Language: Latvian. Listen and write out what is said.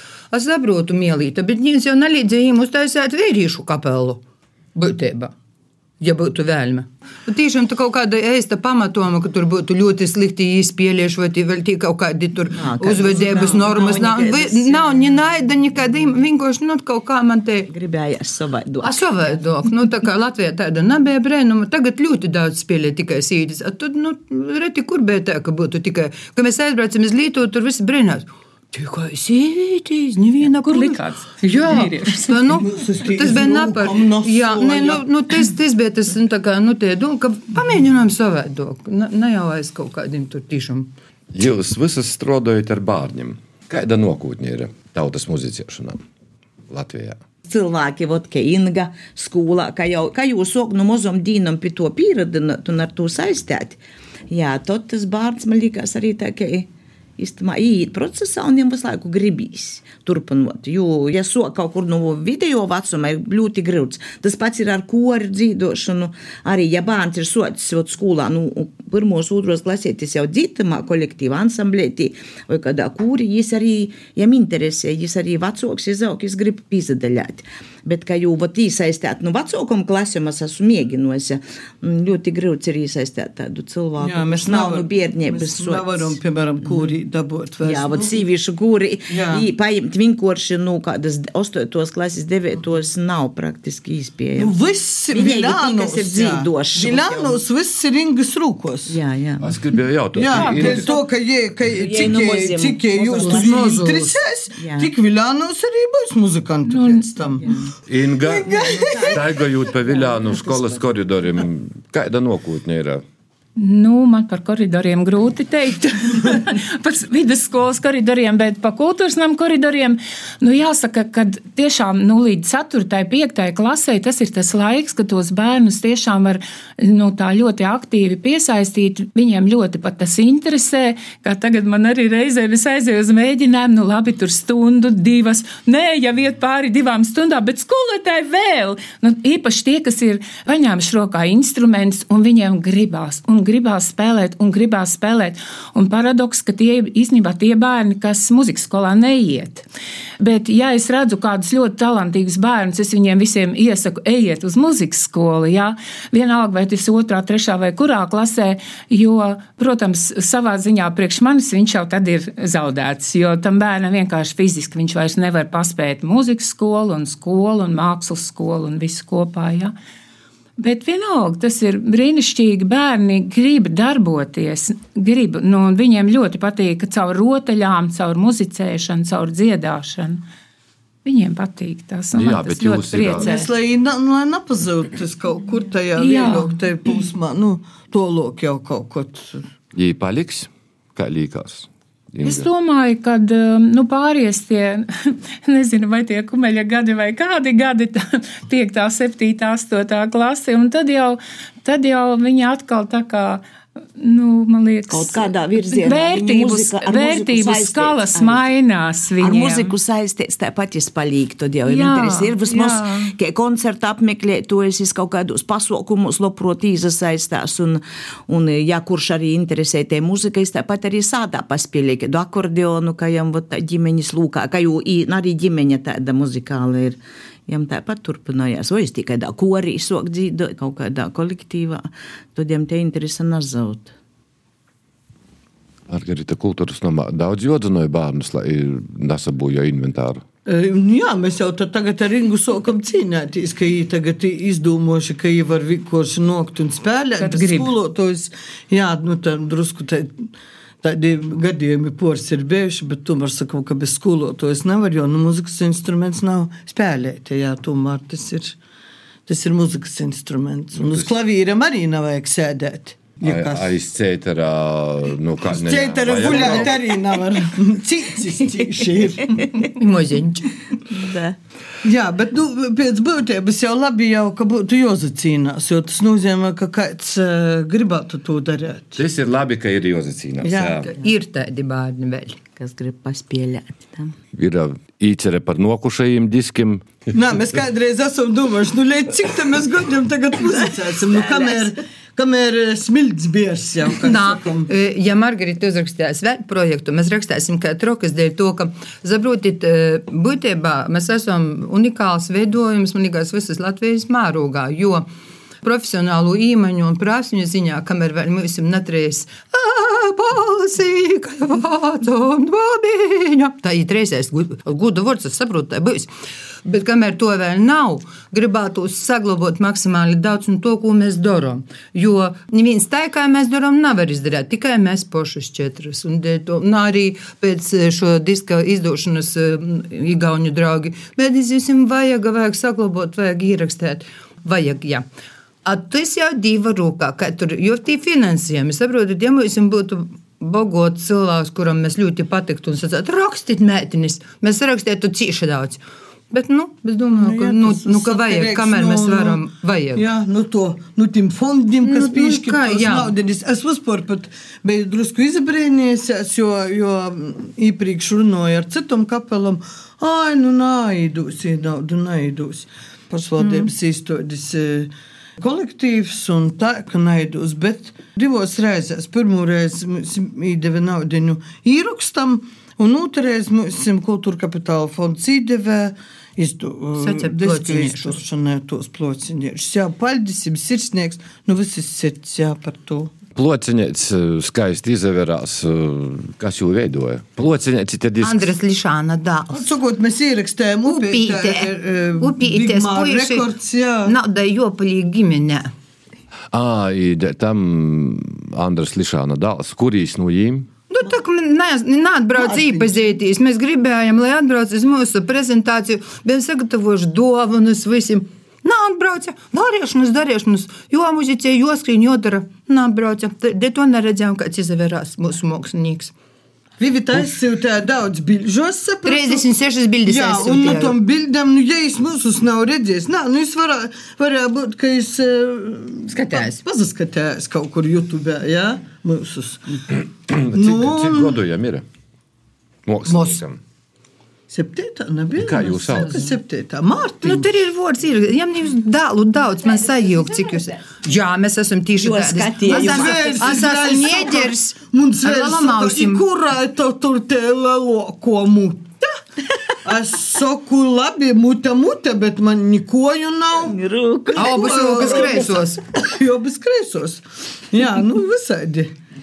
Es saprotu, mielīte, bet viens jau jums uztaisīt vīriešu kapelu būtībā. Ja būtu vēlme. Nu, Tiešām tā kaut kāda īsta pamatoma, ka tur būtu ļoti slikti izspēlējuši, vai vēl tie kaut kādi tur Nā, uzvedības nav- normas. nav Nav, nekādas, vi- nav ni naida, nekāda vienkārši nu, kaut kā man te. Gribējās savaidot. A, savādāk, nu, tā kā Latvijā tāda nebija brēnuma, tagad ļoti daudz spēlē tikai sīdis. A Tad, nu, reti kur bija tā, ka būtu tikai, ka mēs aizbraucam uz Lītu, tur visi brīnās. Tikai sīdis, neviena likās? Jā, tā, nu, stīs tas bija no Jā, nē, nu, nu, tas, tas bija tas, nu, tā kā, nu, tie, doma, ka pamēģinām savādāk. Ne, ne jau aiz kaut kādiem tur tišām. Jūs visas strādājat ar bērniem. Kāda nākotne ir tautas muzicēšanā Latvijā? cilvēki, vot, ka Inga skolā, ka, jau, ka jūs sok no mazam dīnam pie to pieradināt un ar to saistēt. Jā, tad tas bārds man likās arī tā, ka īstenībā iet procesā un viņam visu laiku gribīs turpināt. Jo, ja so kaut kur no video vecuma ir ļoti grūts, tas pats ir ar kori dzīvošanu. Arī, ja bērns ir socis skolā, nu, pirmos, otros klasētis jau dzītamā kolektīvā ansamblētī vai kādā kūrī, jis arī, jam interesē, jis arī vecāks izaug, jis grib pīzadaļāt. Bet, kā jau vat iesaistīt, nu, vecākam klasēm es esmu mēģinājis, ļoti grūti ir iesaistīt tādu cilvēku. Jā, mēs kurš nav nevar- no bērnības mēs nevaram, piemēram, kūrī dabūt. vairs, Jā, vat nu. sīvīšu kūri, paņemt vienkārši, nu, kādas 8. klases, 9. nav praktiski Nu, izpējams. viss ir Viļānos. tikas ir dzīvošs. Viļānos viss ir Ingas rūkos. Holocaust. Jā, jā. Es gribēju jautāt, kāpēc. Dėl to, ka jie, kai, tik, tik jūs muzikantrisės, tik Viljanos arī būs muzikantų pēc tam. Inga, taiga jūt pa Viljanų skolas koridorium, kaida nokūtnė yra. Nu, man par koridoriem grūti pateikt. par vidusskolas koridoriem, bet par kultūras namu koridoriem. Nu, jāsaka, ka tiešām nu, līdz 4. un 5. klasē tas ir tas laiks, kad tos bērnus tiešām var nu, tā ļoti aktīvi piesaistīt. Viņiem ļoti pat tas interesē. Kā tagad man arī reizē es aizēju uz mēģinājumu, nu labi, tur stundu, divas. Nē, jau iet pāri divām stundām, bet skolotāji vēl. Nu, īpaši tie, kas ir paņēmuši rokā instrumentus un viņiem gribās. Un gribās spēlēt, un gribās spēlēt. Un paradoks, ka tie īstenībā tie bērni, kas muzikas skolā neiet. Bet, ja es redzu kādus ļoti talantīgus bērnus, es viņiem visiem iesaku, ejiet uz muzikas skolu. Jā? Vienalga, vai tas ir otrā, trešā vai kurā klasē, jo, protams, savā ziņā priekš manis viņš jau tad ir zaudēts. Jo tam bērnam vienkārši fiziski viņš vairs nevar paspēt muzikas skolu un skolu un mākslas skolu un visu kopā. Jā? Bet vienalga, tas ir brīnišķīgi. Bērni grib darboties, grib, nu, un viņiem ļoti patīk, caur rotaļām, caur muzicēšanu, caur dziedāšanu. Viņiem patīk tas. Jā, tas bet ļoti jūs ir, priecē. Es, lai, na, lai nepazūd tas kaut kur tajā Jā. vienoktajā plūsmā, nu, to lok jau kaut ko. tur. Jī paliks, kā līkās. Es domāju, ka nu, pāries tie, nezinu, vai tie kumeļa gadi vai kādi gadi, 5, 7, 8 klase, un tad jau, tad jau viņi atkal tā kā. Nu, man liekas, Kaut kādā virzienā vērtību, viņa muzika- ar muziku skalas arī. mainās. Ar Viņiem. muziku saistīts tāpat ir palīgi. Tad jau ir interesi. Ir vismaz, ka koncerta apmeklētojas, es kaut kādos pasaukumos labprot iesaistās. Un, un, ja kurš arī interesē tie muzika, es tāpat arī sādā paspēlēju kādu akordeonu, ka jam ģimeņas lūkā, ka jau arī ģimeņa tāda muzikāla ir. Jām tāpat turpinājās, vai es tikai kādā korī sok dzīvot, kaut kādā kolektīvā, tad jām tie interesi nazaut. Margarita kultūras namā daudz jodzinoja bērnus, lai nesabūja inventāru. E, Jā, mēs jau tagad ar Ingu sākam cīnīties, ka viņi tagad ir izdomājuši, ka viņi var vienkārši nokt un spēlēt. Skolotājs, jā, nu tā drusku tā. Tādi gadījumi pors ir bijuši, bet tomēr sakām, ka bez skolotājas nevar, jo nu, mūzikas instruments nav spēlēt. Jā, tomēr tas ir, tas ir mūzikas instruments. Un uz klavīram arī nav vajag sēdēt. Ja kas- Aiz cēterā, nu kā ne- vajag guļāt nav. arī nevar. Cits cīši ir. Moziņš. Jā, bet nu, pēc būtības jau labi, jau, ka būtu jāzacīnās, jo tas nozīmē, ka kāds uh, gribētu to darīt. Tas ir labi, ka ir jozacīnās. Jā. Jā. Ir tādi bērni vēl. Kas grib paspēlēt. Tā. Ir īcere par nokušajiem diskiem. Nā, mēs kādreiz esam domājuši, nu, lai cik tam mēs gadiem tagad muzicēsim, nu, kamēr, kamēr eh, smilts biers jau, kā Nā, sakam. e, ja Margarita uzrakstīs vēl projektu, mēs rakstīsim kā trokas dēļ to, ka, saprotiet, e, būtībā mēs esam unikāls veidojums, man liekas, visas Latvijas mērogā, jo profesionālo īmaņu un prasmju ziņā, kamēr vēl mums ir netrīs balsī, ka vācam dvabiņa. Tā ir reizēs guda vārds, es saprotu, tā būs. Bet kamēr to vēl nav, gribētu saglabāt maksimāli daudz no to, ko mēs darām. Jo neviens tā, kā mēs darām, nevar izdarīt. Tikai mēs pašas četras. Un, un arī pēc šo diska izdošanas eh, Igauņu draugi. Bet jums vajag, vajag saglabāt, vajag ierakstīt. Vajag, jā. A, tas jau divi rūkā, kā tur, tie finansējumi, saprotat, ja mums būtu bogots cilvēks, kuram mēs ļoti patiktu un sacētu, rakstīt mētinis, mēs rakstītu cīši daudz. Bet, nu, es domāju, ka, jā, nu, tas nu, ka vajag, atkarīgs kamēr no- mēs no- varam, vajag. Jā, nu to, nu tiem fondiem, kas Nu, nu, nu, naudenis. Es vispār pat biju drusku izabrēnījies, jo, jo iepriekš runāju ar citam kapelam, ai, nu naidūs, iedaudu naidūs. Pašvaldības mm. izstādes eh, kolektīvs un tā, ka naidūs, bet divos reizēs. Pirmo reizi mums iedeva naudiņu īrakstam, un otru reizi mums kultūra kapitāla fonds Saķert izdarīšanai tos plociņus. Jā, paldies, sirsnieks, nu viss ir sirds, jā, par to. Plociņš skaisti izvērās, kas jau veidoja. Plociņš ir tad Andres Lišāna dēls. Sakot, mēs ierakstējām Upīte, upītes puiši, rekords, jā. nauda jopalī ģimenē. Ā, i tam Andras Lišāna dēls, kurīs no viņiem? Nu, tā kā mēs neatbraucam īpazīties, mēs gribējām, lai atbrauc uz mūsu prezentāciju, bijām sagatavojuši dāvanas visiem. Nā, atbrauca, darīšanas, darīšanas, jo muzicē, jo skrīn, jo dara. Nā, atbrauca, de to neredzējām, kāds izvērās mūsu mākslinieks. Vivi aizsūtīja daudz bilžu, es saprotu. 36 bildes Jā, un no aizsūtīja. tom bildam, nu, ja es mūsus nav redzējis, nā, nu, es varā, varēja būt, ka es uh, Skatējās. pazaskatējos kaut kur YouTube, jā, mūsus. Cik, Nu, cik gadu viņam ir? Māksliniekam. Septītā nebija. Kā jūs saucat? Septītā. Mārtiņa. Nu, tur ir vārds, ir. Ja jūs dālu daudz, man sajūgt, cik jūs. Jā, mēs esam tieši Jo tādi. skatījums. Es esmu ņēģers. Mums ar vēl lalamausim. saka, kurā tev tur te leloko muta? Es saku, labi, muta, muta, bet man nikoju nav. Abas rokas kreisos. Jo bez kreisos. Jā, nu visādi.